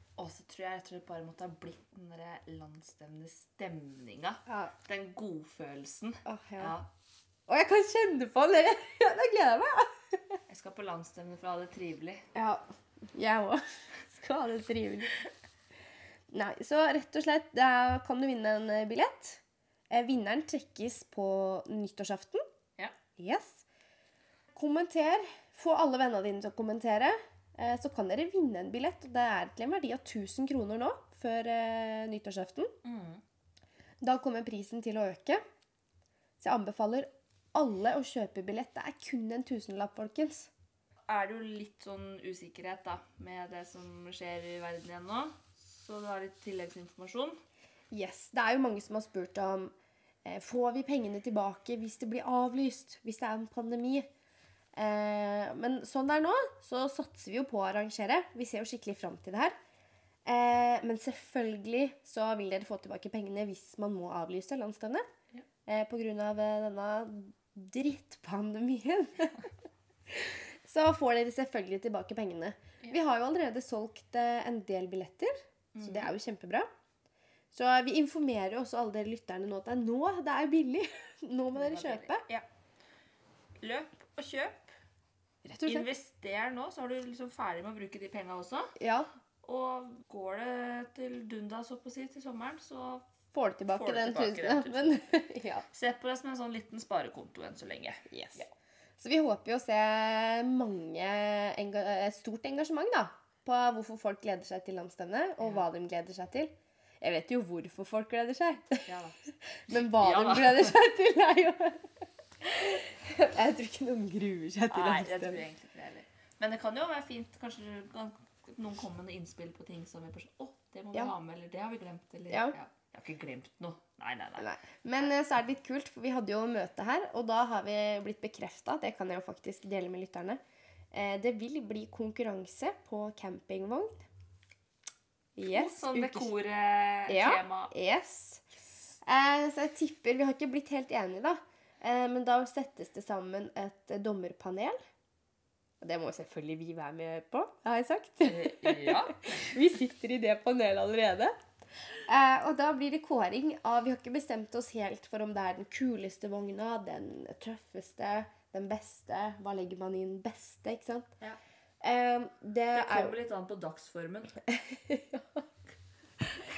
Og så tror jeg rett og slett bare måtte ha blitt den der landsstevne stemninga. Ja. Den godfølelsen. Åh, ja. Ja. Og jeg kan kjenne på det! Da gleder jeg meg. Jeg skal på landsstevne for å ha det trivelig. Ja, jeg òg. Skal ha det trivelig. Nei, så rett og slett da kan du vinne en eh, billett. Eh, Vinneren trekkes på nyttårsaften. Ja. Yes. Kommenter. Få alle vennene dine til å kommentere. Eh, Så kan dere vinne en billett. og Det er til en verdi av 1000 kroner nå før eh, nyttårsaften. Mm. Da kommer prisen til å øke. Så jeg anbefaler alle å kjøpe billett. Det er kun en tusenlapp, folkens. er det jo litt sånn usikkerhet da, med det som skjer i verden igjen nå. Så det var litt tilleggsinformasjon. Yes, Det er jo mange som har spurt om eh, får vi pengene tilbake hvis det blir avlyst, hvis det er en pandemi. Eh, men sånn det er nå, så satser vi jo på å arrangere. Vi ser jo skikkelig fram til det her. Eh, men selvfølgelig så vil dere få tilbake pengene hvis man må avlyse landsstevnet. Ja. Eh, på grunn av eh, denne drittpandemien. så får dere selvfølgelig tilbake pengene. Ja. Vi har jo allerede solgt eh, en del billetter, så det er jo kjempebra. Så vi informerer jo også alle dere lytterne nå at det er nå det er billig. Nå må dere kjøpe. Ja. Løp og kjøp. Rett og slett. Invester nå, så er du liksom ferdig med å bruke de penga også. Ja, Og går det til dundas opp å si, til sommeren, så Får du tilbake Får du den tilbake den tusen. Men ja. se på det som en sånn liten sparekonto enn så lenge. Ja. Så vi håper jo å se mange enga eh, stort engasjement da, på hvorfor folk gleder seg til landsstevnet, og Ja. hva de gleder seg til. Jeg vet jo hvorfor folk gleder seg, Ja da. men hva Ja da. de gleder seg til, er jo Jeg tror ikke noen gruer seg Nei, til det tror landsstevnet. jeg egentlig ikke det heller. Men det kan jo være fint, kanskje du kan- noen kommer med noen innspill på ting som vi bare sånn, Å, det må vi Ja. ha med, eller det har vi glemt, eller Ja. Jeg har ikke glemt noe. Nei, nei, nei. Nei. Men eh, så er det litt kult, for vi hadde jo møte her, og da har vi blitt bekrefta, det kan jeg jo faktisk dele med lytterne, eh, det vil bli konkurranse på campingvogn. Yes. sånn ukes- dekortema. Yes. Eh, så jeg tipper Vi har ikke blitt helt enige, da. Eh, men da settes det sammen et eh, dommerpanel. Og det må jo selvfølgelig vi være med på, har jeg sagt. Eh, Ja. Vi sitter i det panelet allerede. Eh, og da blir det kåring av Vi har ikke bestemt oss helt for om det er den kuleste vogna, den tøffeste, den beste. Hva legger man i den beste, ikke sant? Ja. Eh, det Det er jo kommer litt an på dagsformen.